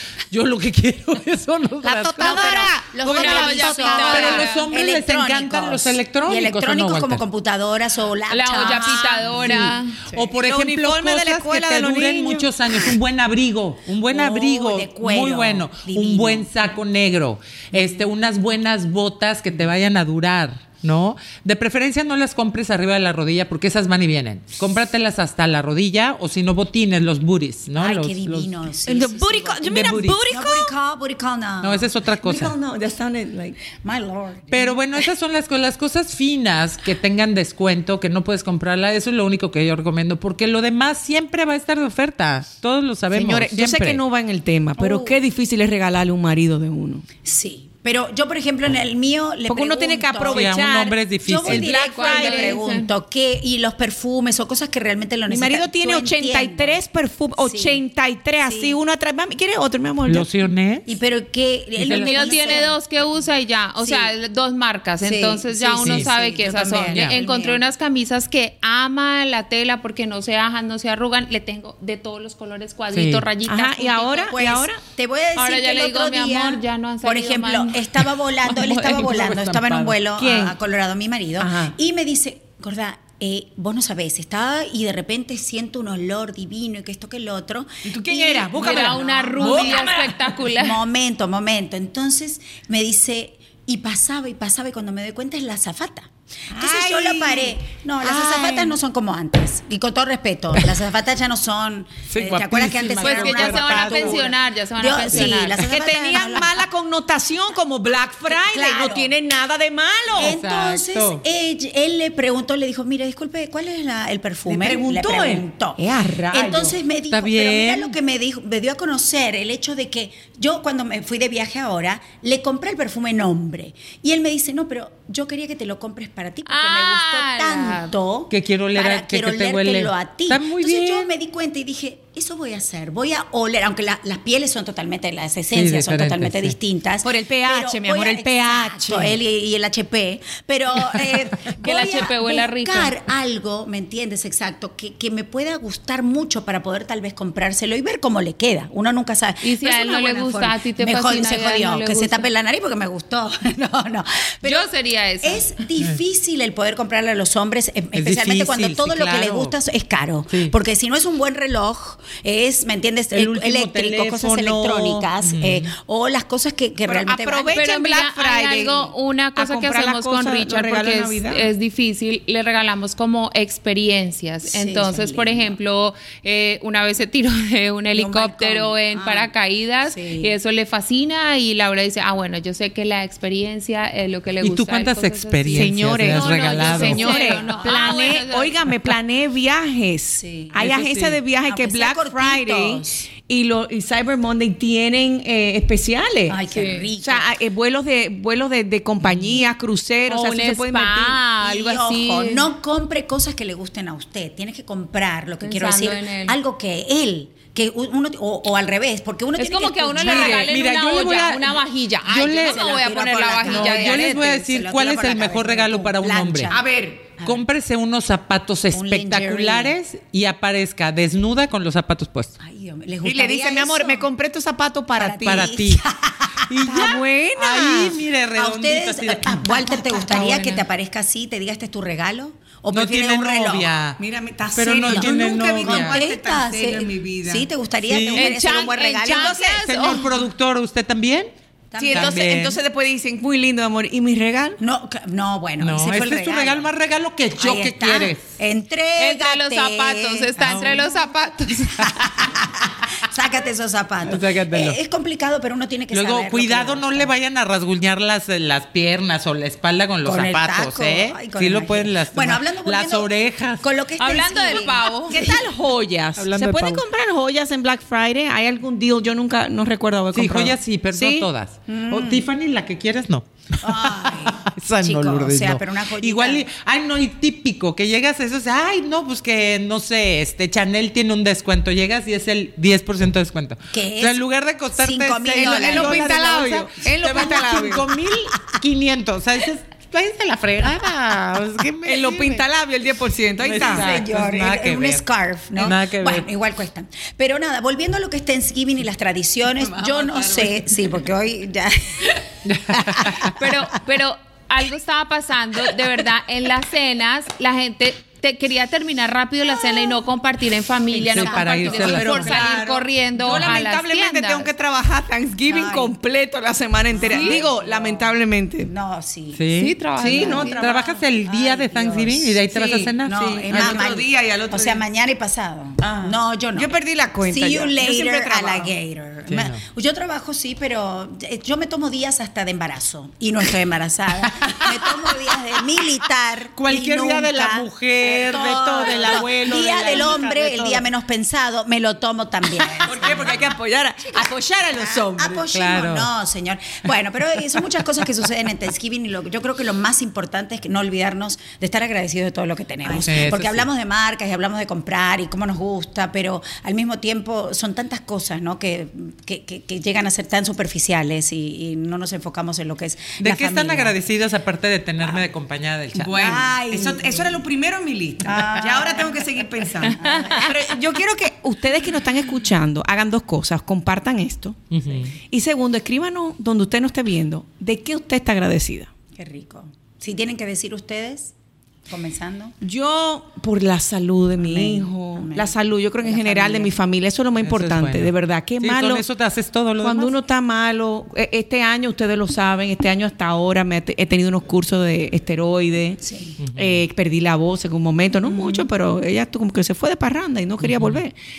Yo lo que quiero son los La las- totadora. pero- Los Una hombres olla pitadora. Pero los hombres les encantan los electrónicos, Y ¿o no, electrónicos como Walter? computadoras o laptops. La olla pitadora. O por El ejemplo, uniforme de la cosas escuela que de te los duren niños. muchos años. Un buen abrigo, un buen Oh, abrigo, de cuero, muy bueno. Un divino. buen saco negro, este, unas buenas botas que te vayan a durar. ¿No? De preferencia no las compres arriba de la rodilla porque esas van y vienen. Cómpratelas hasta la rodilla o si no botines, los booties, ¿no? Ay, Los- qué los- divino. sí, El de sí, sí, booty guau. call. Yo De mira, booty. booty No, call. booty call, booty call, no. No, esa es otra Booty cosa. call, no, that sounded like- My lord. Pero bueno, esas son las, co- las cosas finas que tengan descuento, que no puedes comprarla. Eso es lo único que yo recomiendo, porque lo demás siempre va a estar de oferta. Todos lo sabemos. Señores, yo sé siempre. que no va en el tema, pero Oh. qué difícil es regalarle un marido de uno. Sí. Pero yo, por ejemplo, en el mío le Porque uno tiene que pregunto- aprovechar. Sí, a un hombre es difícil. Yo voy El directo Black y le Friday, pregunto qué y los perfumes o cosas que realmente lo Mi necesitan. marido tiene Yo 83 entiendo. perfumes, Sí. 83, Sí. así uno atrás. Mami, ¿quieres otro, mi amor? Lo sioné. Y pero qué él El no mío hizo. tiene dos que usa y ya, o Sí. sea, dos marcas, Sí, entonces sí, ya sí, uno sí, sabe sí, que yo esas son. también. Yo Encontré Bien. unas camisas que ama la tela porque no se ajan, no se arrugan, le tengo de todos los colores, cuadritos, Sí. rayitas. Ajá, y puntitos. ahora, Pues, y ahora. te voy a decir Ahora ya que el le digo, otro mi día, amor, ya no han por salido ejemplo, más. estaba volando, él estaba Ay, qué volando, estaba en un estampado. vuelo ¿Quién? a, a Colorado, mi marido, Ajá. y me dice, gorda, eh, vos no sabés, estaba y de repente siento un olor divino y que esto que el otro. ¿Y tú quién eras? Búscamela. Era una rubia Búscamela. espectacular. Momento, momento. Entonces me dice, y pasaba y pasaba, y cuando me doy cuenta es la azafata. Entonces yo la Ay. paré. No, las Ay. azafatas no son como antes. Y con todo respeto, las azafatas ya no son. Sí, eh, ¿Te acuerdas que antes guapísimas, Pues eran que ya una se van a barbacoa. pensionar, ya se van a Dios, sí, pensionar. las que azafatas tenían eran- mala connotación como Black Friday, Claro. no tiene nada de malo. Exacto. Entonces ella- él le preguntó, le dijo, mire, disculpe, ¿cuál es la- el perfume? Le preguntó él. preguntó. ¡Eh, a rayo! Entonces me dijo, Está pero mira bien. lo que me dijo, me dio a conocer el hecho de que yo cuando me fui de viaje ahora, le compré el perfume nombre. Y él me dice, no, pero yo quería que te lo compres para ti porque Ah, me gustó tanto. Que quiero oler a- para- que- que quiero te huele. olértelo a ti. Está muy Entonces yo bien. me di cuenta y dije, eso voy a hacer, voy a oler, aunque la- las pieles son totalmente, las esencias son diferentes, totalmente sí. distintas. Por el pH, pero mi amor, voy a- el pH. Exacto, él y, y el HP, pero eh, Que el voy HP a huela rico. buscar algo, ¿me entiendes? Exacto, que, que me pueda gustar mucho para poder tal vez comprárselo y ver cómo le queda. Uno nunca sabe. Y si Pero a es él una no le buena gusta, a ti te Mejor fascina, se y a él jodió, no le que se gusta. tape la nariz porque me gustó. No, no. Yo sería esa. Es difícil el poder comprarle a los hombres, em- Es especialmente cuando difícil, todo sí, lo que le claro. gusta es caro. Sí. Porque si no es un buen reloj, es, ¿me entiendes? El El- último eléctrico, cosas teléfono. Mm. electrónicas eh, o las cosas que, que Pero realmente van. aprovecha Pero en mira, Black Friday hay algo, una a cosa que comprar las hacemos cosas, con los Richard regalos de porque es, Navidad. es difícil, le regalamos como experiencias. Sí, Entonces, son por lindas. ejemplo, eh, una vez se tiró de un helicóptero balcón. en Ah, paracaídas sí. y eso le fascina y Laura dice, ah, bueno, yo sé que la experiencia es lo que le ¿Y gusta. tú cuántas cosas así". experiencias Señores, le has No, no, yo regalado? sé, señor. Señores, Pero no. planeé, Ah, bueno, óigame, planeé viajes. Sí. Hay Eso agencias sí. de viajes Aunque que sea Black Friday cortitos. y, lo, y Cyber Monday tienen eh, especiales. Ay, qué Sí. rico. Mm. o sea, eh, vuelos de vuelos de, de compañías, cruceros, O o sea, un sí se puede spa, invertir. algo Y, así. ojo, no compre cosas que le gusten a usted. Tienes que comprar, lo que quiero Pensando decir, en él. algo que él, que u- uno, o, o al revés, porque uno Es tiene como que a uno le escuchar. regalen mira, una yo le voy olla, a- una vajilla. Ay, yo yo, le- no me voy Se a la poner tira por la la vajilla No, cara. de yo les arete. voy a arete, se decir lo cuál tira es por la el mejor cabeza, regalo tú, para un plancha. hombre. A ver. Cómprese unos zapatos Un lingerie. espectaculares y aparezca desnuda con los zapatos puestos. Ay, Dios mío, ¿les Y le gustaría dice, mi amor, eso? me compré estos zapatos para, Para ti. Para ti. Y Está ya. buena. Ahí, mire, A redondito. ustedes, así de- a Walter, ¿te gustaría buena. que te aparezca así y te diga este es tu regalo? ¿O no prefieres tiene un reloj? novia. Mírame, está Pero no serio. Yo tiene nunca vi novia. compa- Walter tan Contesta, serio sí. en mi vida. Sí, ¿te gustaría? Sí. ¿Te En gustaría ser chan- un buen en regalo? chanclas, Entonces, Señor Oh. productor, ¿usted también? Sí, entonces, También. entonces después dicen, muy lindo, amor. Y mi regalo. no, cl- no, bueno, No, ese fue este el es tu regalo más regalo que yo Ahí que está. quieres. Entre Entrégate. los zapatos, está entre los zapatos. Sácate esos zapatos. Sácatelo. Eh, es complicado, pero uno tiene que Luego, saber lo que cuidado, le no gusta. le vayan a rasguñar las, eh, las piernas o la espalda con los Con el zapatos, taco. ¿eh? Ay, con sí el lo ají. pueden lastimar. Bueno, hablando Las volviendo- orejas. Con lo que es Hablando Thanksgiving. del pavo. ¿Qué tal joyas? Hablando ¿Se de pueden pavo. comprar joyas en Black Friday? ¿Hay algún deal? Yo nunca, no recuerdo haber Sí, comprado. joyas sí, pero no todas. Mm. O Tiffany, la que quieras, no. Ay, Esa no, chico, Lourdes, o sea, no. pero una joyita. Igual, y- ay, no, y típico, que llegas a eso, o sea, ay, no, pues que, no sé, este, Chanel tiene un descuento, llegas y es el 10% de descuento. ¿Qué O sea, es? en lugar de costarte Cinco mil seis dólares. Él lo dólares pinta la labio, bolsa, él lo te va pinta a labio. 5,500, o sea, dices, váyanse a la fregada. pues, ¿qué me En lo sirve? pintalabio, el 10%. Ahí está. Exacto, Ah, Señor, es nada en- que en un ver. scarf, ¿no? Nada que bueno, ver. igual cuesta. Pero nada, volviendo a lo que es Thanksgiving y las tradiciones, yo no sé, sí, porque hoy ya. pero, pero algo estaba pasando, de verdad, en las cenas, la gente te quería terminar rápido la cena y no compartir en familia, Sí, no para compartir irse a la por cena. salir corriendo Yo a las lamentablemente tiendas. tengo que trabajar Thanksgiving Ay. completo la semana entera. Digo, lamentablemente. No, sí. Sí, trabajas. Sí, no, Sí. trabajas el día Ay, de Dios. Thanksgiving y de ahí te vas a Sí, cenar. No, Sí. Ah, es al más, otro ma- día y al otro Ah, O sea, día. mañana y pasado. Ah. No, yo no. Yo perdí la cuenta See you ya. Yo siempre later trabajo. alligator. Sí, Ma- no. Yo trabajo, sí, pero eh, yo me tomo días hasta de embarazo. Y no estoy embarazada. me tomo días de militar. Cualquier y día de nunca. la mujer, de todo, del abuelo, Día de la del hija, hombre, de el todo. día menos pensado, me lo tomo también. ¿Por qué? Porque hay que apoyar a, apoyar a los Ah, hombres. Apoyemos, claro. no, señor. Bueno, pero eh, son muchas cosas que suceden en Thanksgiving y lo- yo creo que lo más importante es que no olvidarnos de estar agradecidos de todo lo que tenemos. Sí, eso Porque sí. hablamos de marcas y hablamos de comprar y cómo nos gusta, pero al mismo tiempo son tantas cosas, ¿no? Que, que- que- que llegan a ser tan superficiales y, y no nos enfocamos en lo que es. ¿De la qué están familia. agradecidas aparte de tenerme de compañía del chat? Bueno, Ay. eso, eso era lo primero en mi lista. Ah. Ya ahora tengo que seguir pensando. Pero yo quiero que ustedes que nos están escuchando hagan dos cosas. Compartan esto. Ujú. Y segundo, escríbanos donde usted no esté viendo, ¿de qué usted está agradecida? Qué rico. Si tienen que decir ustedes. Comenzando. Yo, por la salud de mi Amén, hijo, amén. la salud, yo creo en La general de familia. mi familia, eso es lo más Eso es importante, bueno. de verdad. Qué Sí, malo. con eso te haces todo lo Cuando demás. uno está malo, e- este año, ustedes lo saben, este año hasta ahora me he te- he tenido unos cursos de esteroides. Sí. Eh, perdí la voz en un momento, no mucho, pero ella tu- como que se fue de parranda y no quería volver.